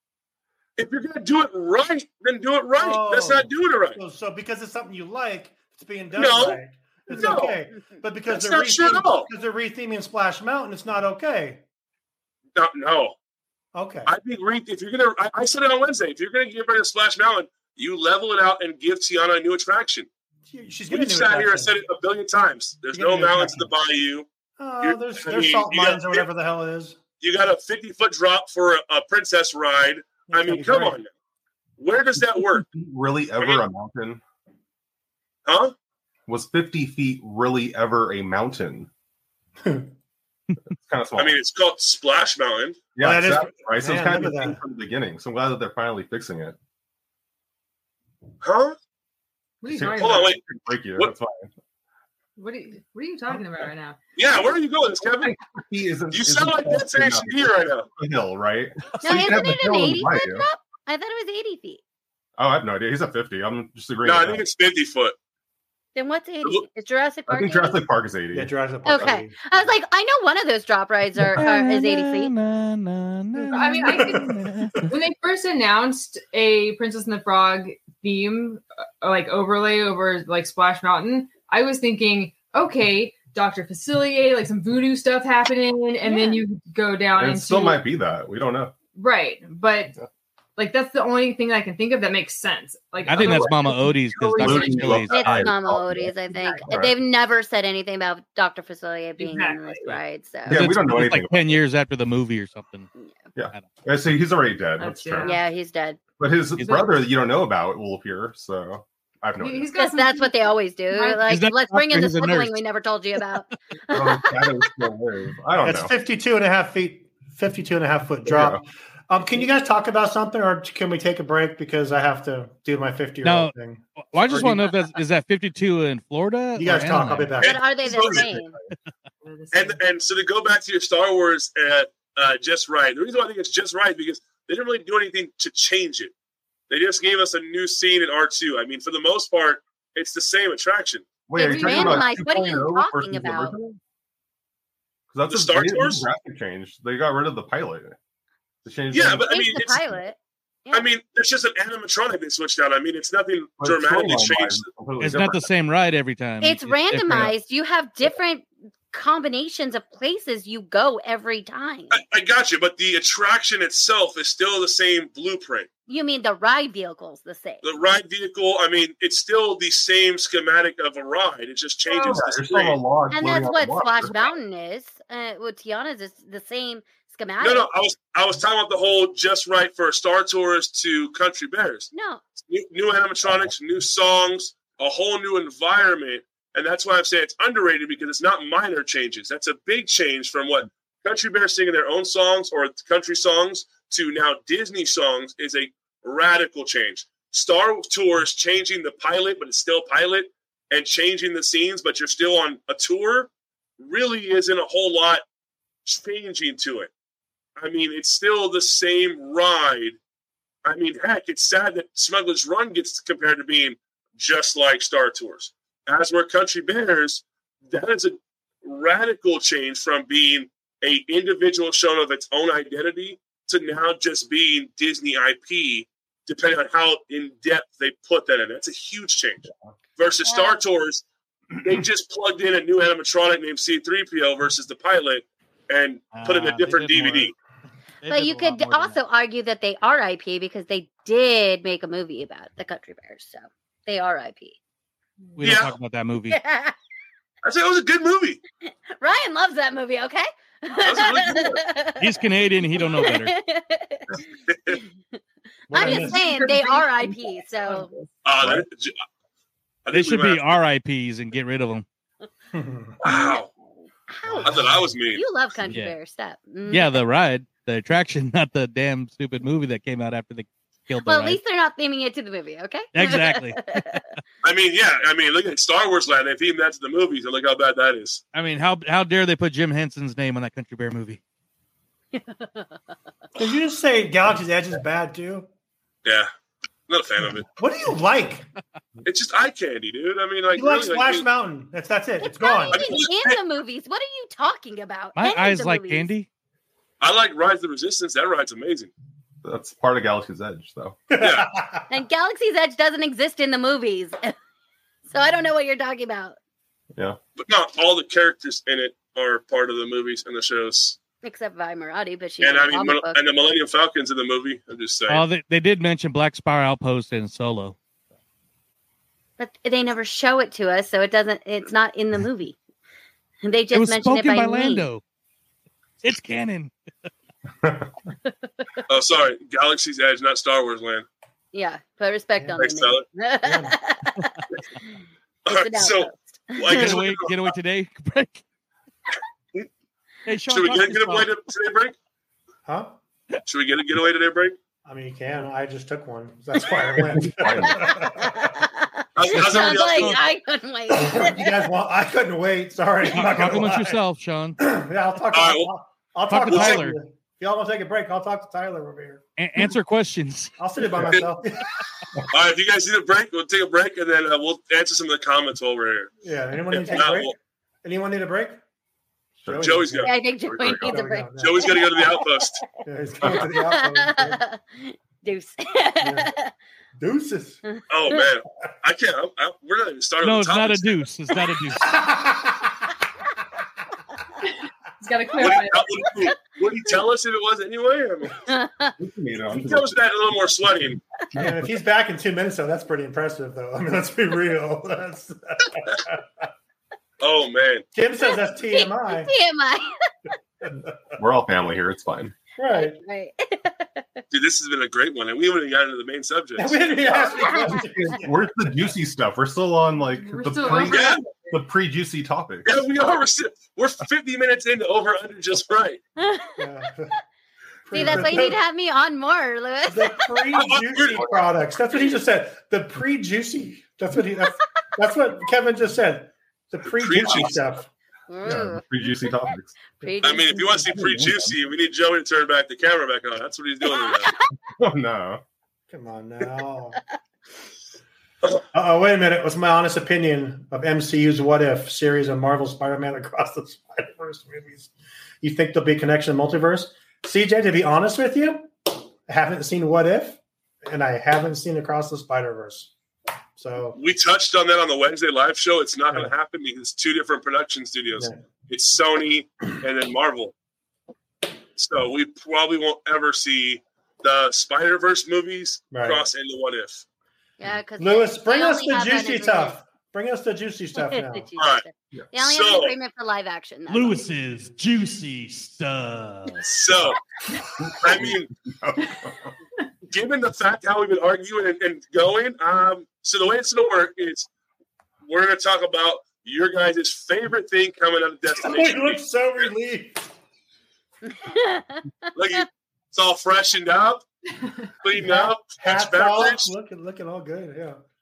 if you're gonna do it right, then do it right. That's Oh. not doing it right. so, so because it's something you like, it's being done No. right. It's No. okay. But because That's not true they're at retheming, all. because they're retheming Splash Mountain, it's not okay. No, no. Okay. I think re- if you're gonna, I, I said it on Wednesday. If you're gonna get rid of Splash Mountain, you level it out and give Tiana a new attraction. She- She's We've getting sat here and said it a billion times. There's You get a no new mountain to the attraction. bayou. Oh, You're- there's I there's mean, salt you got- mines or whatever the hell it is. You got a 50 foot drop for a, a princess ride. I That'd mean, be come great. on. now. Where does that work? really ever a mountain? Huh? Was 50 feet really ever a mountain? it's kind of small. I mean, it's called Splash Mountain. yeah, Well, that is- exactly, right? So Man, it's kind of look a at thing that. from the beginning. So I'm glad that they're finally fixing it. Huh? What are you Seriously, talking Hold on, about? wait. Break you. What- That's fine. What are you, what are you talking about right now? Yeah, where are you going, Kevin? He isn't, You sound like Destination D right now. Hill, right? Now, you can have isn't the it hill an and 80 why foot you- drop? I thought it was 80 feet. Oh, I have no idea. He's at 50. I'm just agreeing. No, I with think that. it's 50 foot. Then what's 80? look- Is Jurassic Park? I think 80? Jurassic Park is 80. Yeah, Jurassic Park. Okay. I was like, I know one of those drop rides are, are is 80 feet. I mean, I When they first announced a Princess and the Frog theme, uh, like overlay over like Splash Mountain, I was thinking, okay, Doctor Facilier, like some voodoo stuff happening, and then you go down and into it still might be that. We don't know. right, but Like that's the only thing I can think of that makes sense. Like I think that's otherwise- Mama Odie's because Dr. Odie's Chili's. up. I- It's Mama Odie's, I think. Right. They've never said anything about Dr. Facilier being on Exactly. this ride. So Yeah, we It's- don't know it's anything Like ten years after the movie or something. I see Uh, he's already dead. That's That's true. true. yeah, he's dead. But his He's- brother that you don't know about will appear. So I have no He- idea. he's got Because some- that's what they always do. Right. Like, He's not let's bring in doctor, this he's a sibling nurse. we never told you about. Oh, that is still alive. I don't That's know. 52 and a half feet, 52 and a half foot drop. Um, can you guys talk about something or can we take a break? Because I have to do my 50 year old thing. Well, I just want to know if that's is that fifty two in Florida? You guys or talk. I'll Anaheim? be back. but are they the Sorry. same? And and so to go back to your Star Wars uh, uh, just right, the reason why I think it's just right is because they didn't really do anything to change it. They just gave us a new scene in R two. I mean, for the most part, it's the same attraction. Wait, are you talking about Randomized, what are you 2.0 talking versus the about? original? 'Cause that's The a Star big Tours? graphic change. They got rid of the pilot. They changed Yeah, the- but I Change mean, the it's, pilot. I mean, it's just an animatronic they switched out. I mean, it's nothing but dramatically storyline-wise, changed. completely It's not the different. same ride every time. It's different. randomized. You have different combinations of places you go every time. I, I got you, but the attraction itself is still the same blueprint. You mean the ride vehicle's the same? The ride vehicle, I mean, it's still the same schematic of a ride. It just changes Yeah, the Oh, there's still a screen. log And floating that's on what the water. Splash Mountain is. Uh, with Tiana's is the same schematic. No, no, I was I was talking about the whole just right for Star Tours to Country Bears. No, New, new animatronics, new songs, a whole new environment, and that's why I'm saying it's underrated because it's not minor changes. That's a big change from what Country Bears singing their own songs or country songs to now Disney songs is a radical change. Star Tours changing the pilot, but it's still pilot, and changing the scenes, but you're still on a tour. Really isn't a whole lot changing to it. I mean, it's still the same ride. I mean, heck, it's sad that Smuggler's Run gets compared to being just like Star Tours. As were Country Bears, that is a radical change from being a individual shown of its own identity to now just being Disney IP, depending on how in depth they put that in. That's a huge change. Versus Star Yeah. Tours, they just plugged in a new animatronic named C3PO versus the pilot and put in Uh, a they different did more. DVD. They but did you a lot could more than also argue that they are IP because they did make a movie about the Country Bears, so they are IP. that. we don't Yeah. talk about that movie. I said it was a good movie. Ryan loves that movie. Okay, He's Canadian. He don't know better. I'm I just miss? saying they are IP, so Uh, that, I think They we should might be RIPS and get rid of them. Wow. Ouch. I thought I was mean. You love Country Yeah. Bears, stop. Mm. Yeah, the ride, the attraction, not the damn stupid movie that came out after they killed the Well, at ride. least they're not theming it to the movie, okay? Exactly. I mean, yeah. I mean, look at Star Wars Land. They themed that to the movies, and look how bad that is. I mean, how how dare they put Jim Henson's name on that Country Bear movie? Did you just say Galaxy's Edge is bad too? Yeah, not a fan of it. What do you like? It's just eye candy, dude. I mean, like, You like really, Splash dude, Mountain. That's that's it. it's It's gone. not even in the movies. What are you talking about? My Any of eyes the like movies. candy. I like Rise of the Resistance. That ride's amazing. That's part of Galaxy's Edge, though. And Galaxy's Edge doesn't exist in the movies. so I don't know what you're talking about. But not all the characters in it are part of the movies and the shows. Except Vi Marati, but she's And in I the mean, comic book. and the Millennium Falcon's in the movie. I'm just saying. Oh, they, they did mention Black Spire Outpost and Solo. But they never show it to us, so it doesn't it's not in the movie. They just it was mentioned spoken it by, me. Lando. It's canon. oh, sorry, Galaxy's Edge, not Star Wars Land. Yeah, put respect Yeah. on the Thanks, name. All It's right, an so outpost. well, I get guess away, we get away today. Break. hey, Sean, should we talk get, this get away long. to today break? Huh? Should we get a getaway today break? I mean, you can. I just took one. That's why I went. How's- how's Sounds everybody else like doing? I couldn't wait. you guys want? I couldn't wait. Sorry. I'm Talk, not talk gonna amongst lie. yourself, Sean. yeah, I'll talk. All right, I'll, I'll talk talk, to to Tyler. Tyler. If y'all want to take a break, I'll talk to Tyler over here. A- answer questions. I'll sit it by myself. All right, if you guys need a break, we'll take a break and then uh, we'll answer some of the comments while we're here. yeah. Anyone need to If take a not, break? we'll- Anyone need a break? Sure. Joey's Yeah, I think Joey There we needs a break. Joey's got to go to the outpost. Yeah, he's going to the outpost. Deuce. Deuces. Oh man, I can't. I'm, I'm, we're not even starting. No, the it's not a topics. deuce. It's not a deuce. Got to Would he, clarify. that. would, he, would he tell us if it was anyway? I mean, if he tells that a little more sledding. And if he's back in two minutes, though, that's pretty impressive, though. I mean, let's be real. That's, Oh man, Jim says that's TMI, TMI. We're all family here. It's fine. right? Right. dude, this has been a great one, and we haven't even gotten into the main subject. We didn't even ask any questions. Where's the juicy stuff? We're still on like We're the still pre over Yeah. the pre juicy topic. Yeah, we are. We're, si- we're 50 minutes into over under just right. Yeah. See, that's why you need to have me on more, Lewis. the pre-juicy products. That's what he just said. The pre-juicy. That's what he. That's, that's what Kevin just said. The pre-juicy Pre-juicy. stuff. Ooh, pre juicy topics. pretty I mean, if you want to see pre juicy, we need Joey to turn back the camera back on. That's what he's doing. Right now. Oh no. Come on now. Oh wait a minute! Was my honest opinion of MCU's What If series and Marvel Spider-Man across the Spider-Verse movies? You think there'll be a connection to multiverse? CJ, to be honest with you, I haven't seen What If, and I haven't seen Across the Spider-Verse. So We touched on that on the Wednesday live show. It's not going to happen because it's two different production studios. yeah. It's Sony and then Marvel. So we probably won't ever see the Spider Verse movies Right. cross into What If. Yeah, because Lewis, bring us the juicy stuff. Bring us the juicy stuff now. Alright. They only have So- an agreement for live action. that's all. Lewis's juicy stuff. So, I mean, given the fact how we've been arguing and, and going, um, so the way it's going to work is we're going to talk about your guys' favorite thing coming out of He Destination. looks so relieved. Look, it's all freshened up, cleaned up, Hats hatch off, backwards. looking looking all good. Yeah.